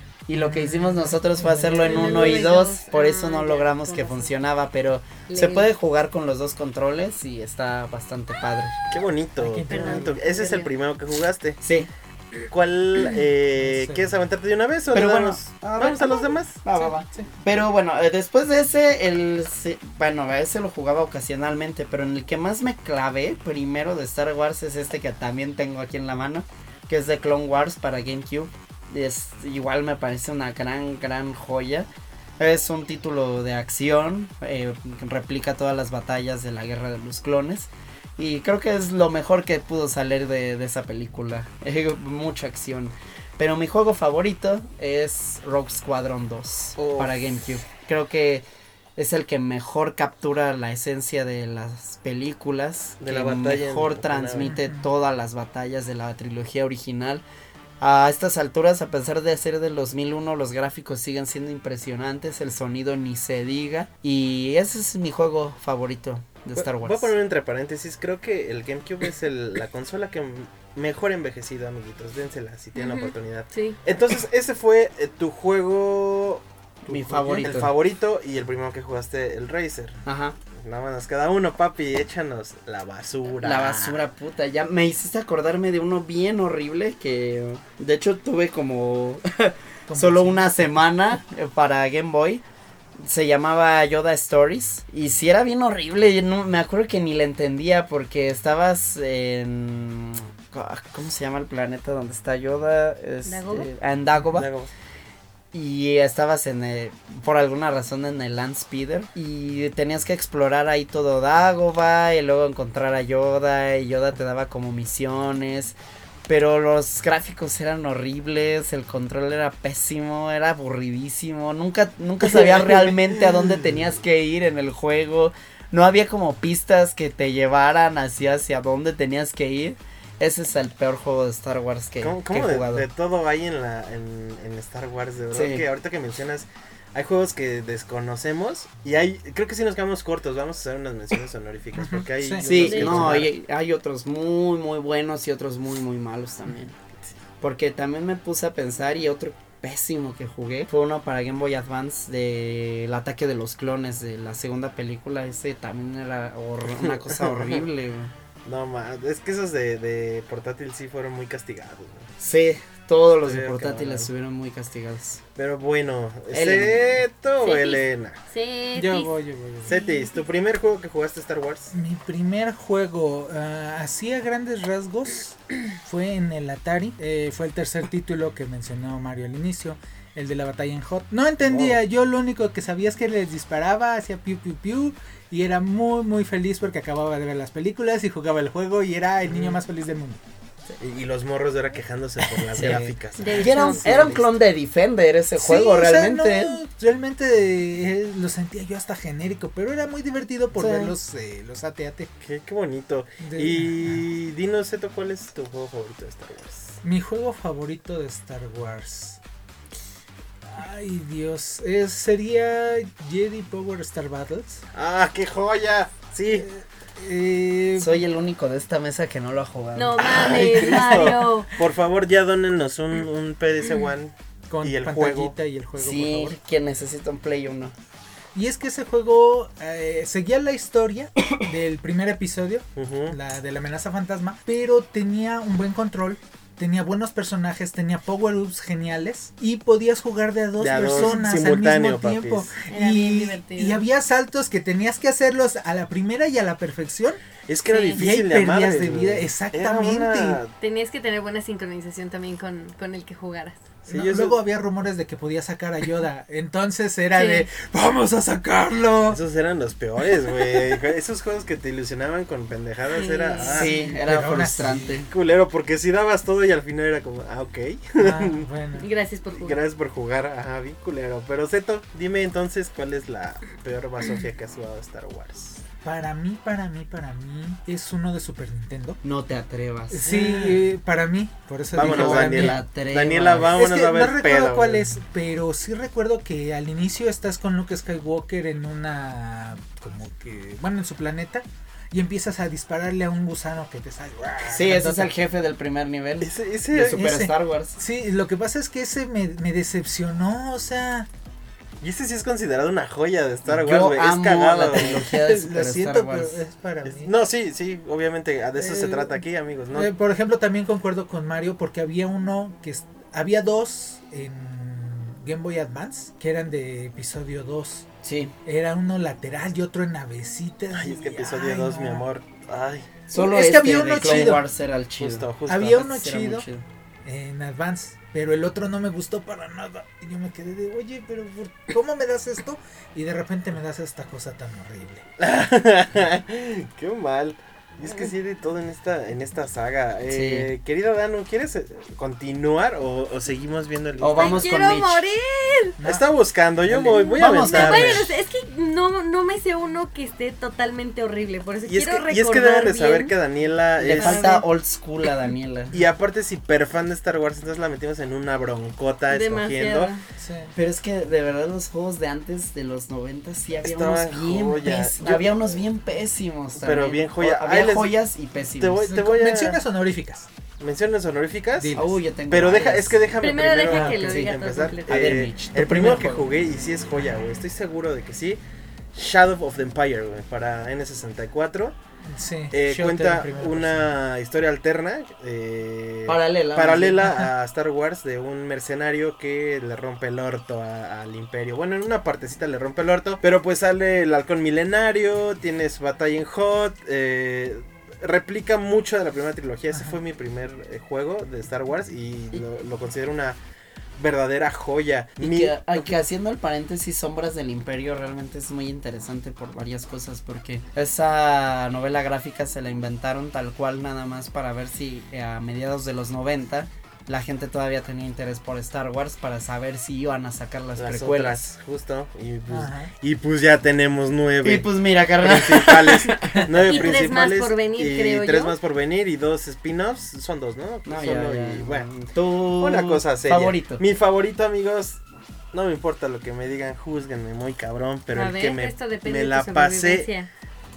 Y lo que hicimos nosotros Ah, fue hacerlo en En el 1 y uno y 2, dos. por Ah, eso no ya, logramos con que razón. funcionaba, pero se Ley. puede jugar con los dos controles y está bastante padre. Qué bonito. Ay, qué qué padre. bonito. Ese es el primero que jugaste. Sí. ¿Cuál eh, Sí. quieres aventarte de una vez o Pero le bueno, damos- a ver, vamos a los demás? Va, va, va. Pero bueno, eh, después de ese, el, se- bueno, a ese lo jugaba ocasionalmente, pero en el que más me clavé primero de Star Wars es este que también tengo aquí en la mano, que es de Clone Wars para GameCube. Es, igual me parece una gran, gran joya. Es un título de acción, eh, replica todas las batallas de la Guerra de los Clones. Y creo que es lo mejor que pudo salir de, de esa película. Eh, mucha acción. Pero mi juego favorito es Rogue Squadron 2 Uf. para GameCube. Creo que es el que mejor captura la esencia de las películas, De que la batalla en mejor general. transmite todas las batallas de la trilogía original. A estas alturas, a pesar de ser del 2001, los gráficos siguen siendo impresionantes, el sonido ni se diga. Y ese es mi juego favorito de Star Wars. Voy a poner entre paréntesis, creo que el GameCube es el- la consola que m- mejor envejecido, amiguitos. Dénsela si tienen la Ujú. oportunidad. Sí. Entonces, ese fue eh, tu juego. tu Mi joya, favorito. El favorito y el primero que jugaste, el Racer. Ajá. Nada más nos queda uno, papi. Échanos la basura. La basura puta, ya me hiciste acordarme de uno bien horrible que de hecho tuve como Como solo si- una semana eh, para Game Boy. Se llamaba Yoda Stories. Y si era bien horrible. yo no, me acuerdo que ni la entendía porque estabas en. ah, ¿Cómo se llama el planeta donde está Yoda? Este, ¿Dagobah? ah, En Dagobah. Luego, Y estabas en el- por alguna razón en el Land Speeder. Y tenías que explorar ahí todo Dagobah. Y luego encontrar a Yoda. Y Yoda te daba como misiones. Pero los gráficos eran horribles. El control era pésimo. Era aburridísimo. Nunca, nunca sabías realmente a dónde tenías que ir en el juego. No había como pistas que te llevaran hacia, hacia dónde tenías que ir. Ese es el peor juego de Star Wars que, ¿Cómo, que cómo he de, jugado. de todo hay en, la, en, en Star Wars? De verdad Sí. que ahorita que mencionas, hay juegos que desconocemos y hay, creo que sí nos quedamos cortos. Vamos a hacer unas menciones honoríficas Ujú, porque hay. sí. unos Sí, que no, mencionar. y hay otros muy, muy buenos y otros muy, muy malos también. Porque también me puse a pensar y otro pésimo que jugué fue uno para Game Boy Advance de El ataque de los clones de la segunda película. Ese también era hor- una cosa horrible. güey. No, ma, es que esos de, de portátil sí fueron muy castigados. ¿no? Sí, todos los de Sí, cabrón. portátiles estuvieron muy castigados. Pero bueno, Elena. Seto o Cetis. Elena. Cetis. Yo voy, yo voy. yo voy. Cetis, ¿tu primer juego que jugaste Star Wars? Mi primer juego, ah, así a grandes rasgos, fue en el Atari. Eh, fue el tercer título que mencionó Mario al inicio, el de la batalla en Hot. No entendía, yo lo único que sabía es que les disparaba, hacía piu piu piu. Y Mm. era muy, muy feliz porque acababa de ver las películas y jugaba el juego y era el niño más feliz del mundo. Y, y los morros de ahora quejándose por las Sí. gráficas. De- Y era un, era un clon de Defender ese Sí, juego, o sea, realmente. no, realmente eh, lo sentía yo hasta genérico, pero era muy divertido por Sí. ver los, eh, los AT-AT. Qué, qué bonito. De- Y dinos, Seto, ¿cuál es tu juego favorito de Star Wars? Mi juego favorito de Star Wars. Ay Dios, es- sería Jedi Power Star Battles. ¡Ah, qué joya! Sí, Eh, Soy el único de esta mesa que no lo ha jugado. No Ay, mames, Cristo. Mario. por favor, ya dónennos un, un PDC Mm. One. con y el pantallita juego. y el juego, sí, por favor. quien necesita un Play 1. Y es que ese juego eh, seguía la historia del primer episodio, Ujú. la de la amenaza fantasma, pero tenía un buen control. Tenía buenos personajes, tenía power-ups geniales y podías jugar de a dos De a dos, personas al simultáneo, mismo papis. tiempo. Era bien Y, divertido. y había saltos que tenías que hacerlos a la primera y a la perfección. Es que era Sí. Y ahí difícil de perdías amar. de vida, exactamente. Tenías que tener buena sincronización también con, con el que jugaras. Sí, No, eso- Luego había rumores de que podía sacar a Yoda. Entonces era Sí. de, vamos a sacarlo. Esos eran los peores, güey. Esos juegos que te ilusionaban con pendejadas Sí. era. ah, sí, pero era aún frustrante. qué culero, porque si dabas todo y al final era como, ah, ok. Ah, bueno. Gracias por jugar. Gracias por jugar, ajá, bien culero. Pero Zeto, dime entonces cuál es la peor basofia que has jugado a Star Wars. Para mí, para mí, para mí, es uno de Super Nintendo. No te atrevas. Sí, eh, para mí, por eso digo Vámonos, No para mí. Daniela. te atrevas. Daniela, vamos. Es que Vámonos a ver no recuerdo pedo, cuál güey. es, pero sí recuerdo que al inicio estás con Luke Skywalker en una. como que. bueno, en su planeta. Y empiezas a dispararle a un gusano que te sale. Sí, ese es el jefe del primer nivel Ese, de ese, Super ese. Star Wars. Sí, lo que pasa es que ese me, me decepcionó, o sea, y este sí es considerado una joya de Star Wars, Yo güey. Es amo cagado. la trilogía de Super lo Star siento, pero Wars. es para mí. No, sí, sí, obviamente, de eso se Eh, trata aquí, amigos, ¿no? Eh, por ejemplo, también concuerdo con Mario porque había uno que es- había dos en Game Boy Advance que eran de episodio 2. Sí, Era uno lateral y otro en navecitas. Ay, es que y- episodio ay, 2, no. mi amor. Ay, solo Es que este había uno de Clone chido. Wars era el chido. justo, justo. Había uno Ese era muy chido en Advance, pero el otro no me gustó para nada. Y yo me quedé de, oye, pero ¿por- ¿cómo me das esto? Y de repente me das esta cosa tan horrible. Qué mal. Y es que sí hay de todo en esta, en esta saga. Eh, Querida Danu, ¿quieres eh, continuar o, o seguimos viendo el O vamos Ay, con quiero Mitch. morir. No, Está buscando, yo Dale. voy, voy a Vamos, No, aventarme. bueno, es- es que no, no me sé uno que esté totalmente horrible. Por eso Y es, quiero que, recordar y es que deben de saber bien. que Daniela Le es... falta old school a Daniela. Y aparte es hiperfan de Star Wars, entonces la metimos en una broncota Demasiado. escogiendo. sí. Pero es que de verdad los juegos de antes de los 90 sí había Estaban unos bien joya. pésimos. Yo- Había unos bien pésimos Pero también. bien joya. O- había Ahí les- joyas y Te voy, pésimos. te voy a... Menciones honoríficas. Menciones honoríficas. Dile. Uy, yo tengo Pero deja, varias. es que déjame Primero primero, deja que lo sí, diga todo empezar. completo. Eh, A ver, Mitch, tu el primero primer que juego. jugué y sí es joya, güey. Estoy seguro de que sí. Shadow of the Empire, güey, para N64. Sí, Eh, Shooter en cuenta primera persona. una historia alterna, eh, Paralela. paralela a Star Wars, de un mercenario que le rompe el orto a- al imperio. Bueno, en una partecita le rompe el orto, pero pues sale el halcón milenario, tienes batalla en Hot, eh, replica mucho de la primera trilogía. Ese Ajá. fue mi primer eh, juego de Star Wars y lo, lo considero una verdadera joya. Y Mi- que, a- que haciendo el paréntesis Sombras del Imperio realmente es muy interesante por varias cosas porque esa novela gráfica se la inventaron tal cual nada más para ver si eh, a mediados de los 90 la gente todavía tenía interés por Star Wars para saber si iban a sacar las, las precuelas. otras, justo. Y pues, Ajá. y pues ya tenemos nueve. Y pues mira, carnal. principales. nueve Y tres principales. más por venir, y creo tres yo. más por venir y dos spin-offs. Son dos, ¿no? Pues No, ya, Solo ya, y, ya. bueno, Tu una cosa seria. Favorito. Mi favorito, amigos. No me importa lo que me digan, juzguenme muy cabrón, pero A el ver, que me, esto depende me de tu la pasé sobrevivencia.